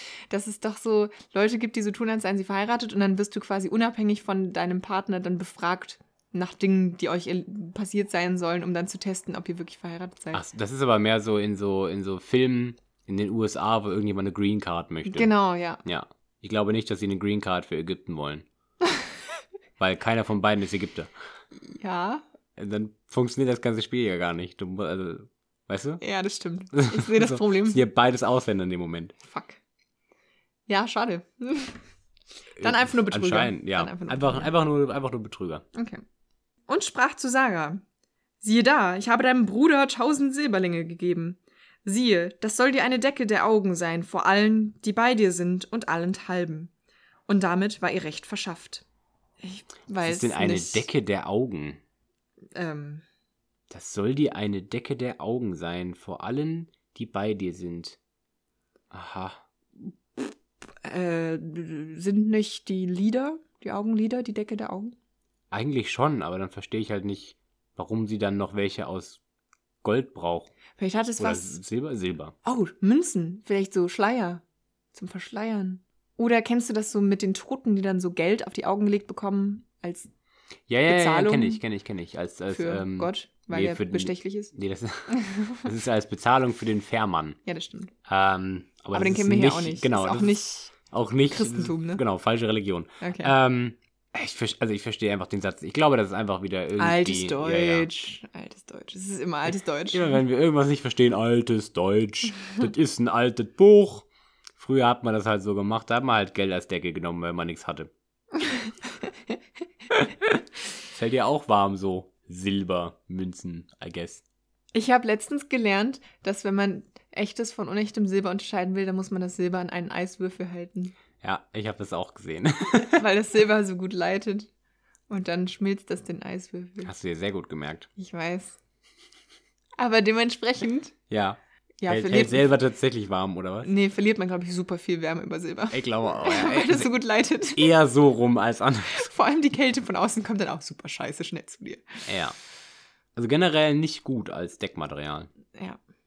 dass es doch so Leute gibt, die so tun, als seien sie verheiratet und dann wirst du quasi unabhängig von deinem Partner dann befragt nach Dingen, die euch il- passiert sein sollen, um dann zu testen, ob ihr wirklich verheiratet seid. Ach, das ist aber mehr so in so in so Filmen in den USA, wo irgendjemand eine Green Card möchte. genau, ja. Ja. Ich glaube nicht, dass sie eine Green Card für Ägypten wollen. Weil keiner von beiden ist Ägypter. Ja, Und Dann funktioniert das ganze Spiel ja gar nicht. Du, mu- also, weißt du? ja, das stimmt. Ich sehe das So, Problem. Sind ja beides Ausländer in dem Moment. Fuck. Ja, schade. Dann einfach nur Betrüger. Äh, Anscheinend, ja. Dann einfach nur einfach, Betrüger. einfach, nur, einfach nur Betrüger. Okay. Und sprach zu Sarah: Siehe da, ich habe deinem Bruder tausend Silberlinge gegeben. Siehe, das soll dir eine Decke der Augen sein vor allen, die bei dir sind und allenthalben. Und damit war ihr Recht verschafft. Ich Was weiß ist denn eine nicht. Decke der Augen? Ähm, Das soll dir eine Decke der Augen sein, vor allen, die bei dir sind. Aha. äh, sind nicht die Lider, die Augenlider, die Decke der Augen? Eigentlich schon, aber dann verstehe ich halt nicht, warum sie dann noch welche aus Gold braucht. Vielleicht hat es Oder was. Silber? Silber. Oh, Münzen. Vielleicht so Schleier. Zum Verschleiern. Oder kennst du das so mit den Toten, die dann so Geld auf die Augen gelegt bekommen, als Ja, ja, ja, ja Bezahlung kenne ich, kenne ich, kenne ich. Als, als, für ähm, Gott, weil nee, er für den- bestechlich ist? Nee, das, das ist als Bezahlung für den Fährmann. ja, das stimmt. Ähm, aber Aber, das den ist kennen wir hier auch nicht. Genau, Ist das auch nicht. auch nicht Christentum, ne? Genau, falsche Religion. Okay. Ähm, ich, ver- also ich verstehe einfach den Satz. Ich glaube, das ist einfach wieder irgendwie. altes Ja, ja. Deutsch. Altes Deutsch. Es ist immer altes Deutsch. Immer wenn wir irgendwas nicht verstehen, altes Deutsch, das ist ein altes Buch. Früher hat man das halt so gemacht, da hat man halt Geld als Decke genommen, wenn man nichts hatte. Fällt ja auch warm so. Silber, Münzen, I guess. Ich habe letztens gelernt, dass wenn man echtes von unechtem Silber unterscheiden will, dann muss man das Silber an einen Eiswürfel halten, Ja, ich habe das auch gesehen. weil das Silber so gut leitet. Und dann schmilzt das den Eiswürfel. Hast du dir sehr gut gemerkt. Ich weiß. Aber dementsprechend, Ja. ja, hält, hält verliert, Silber tatsächlich warm, oder was? nee, verliert man, glaube ich, super viel Wärme über Silber. Ich glaube auch. Ja. weil das so gut leitet. Eher so rum als anders. Vor allem die Kälte von außen kommt dann auch super scheiße schnell zu dir. Ja. Also generell nicht gut als Deckmaterial. Ja.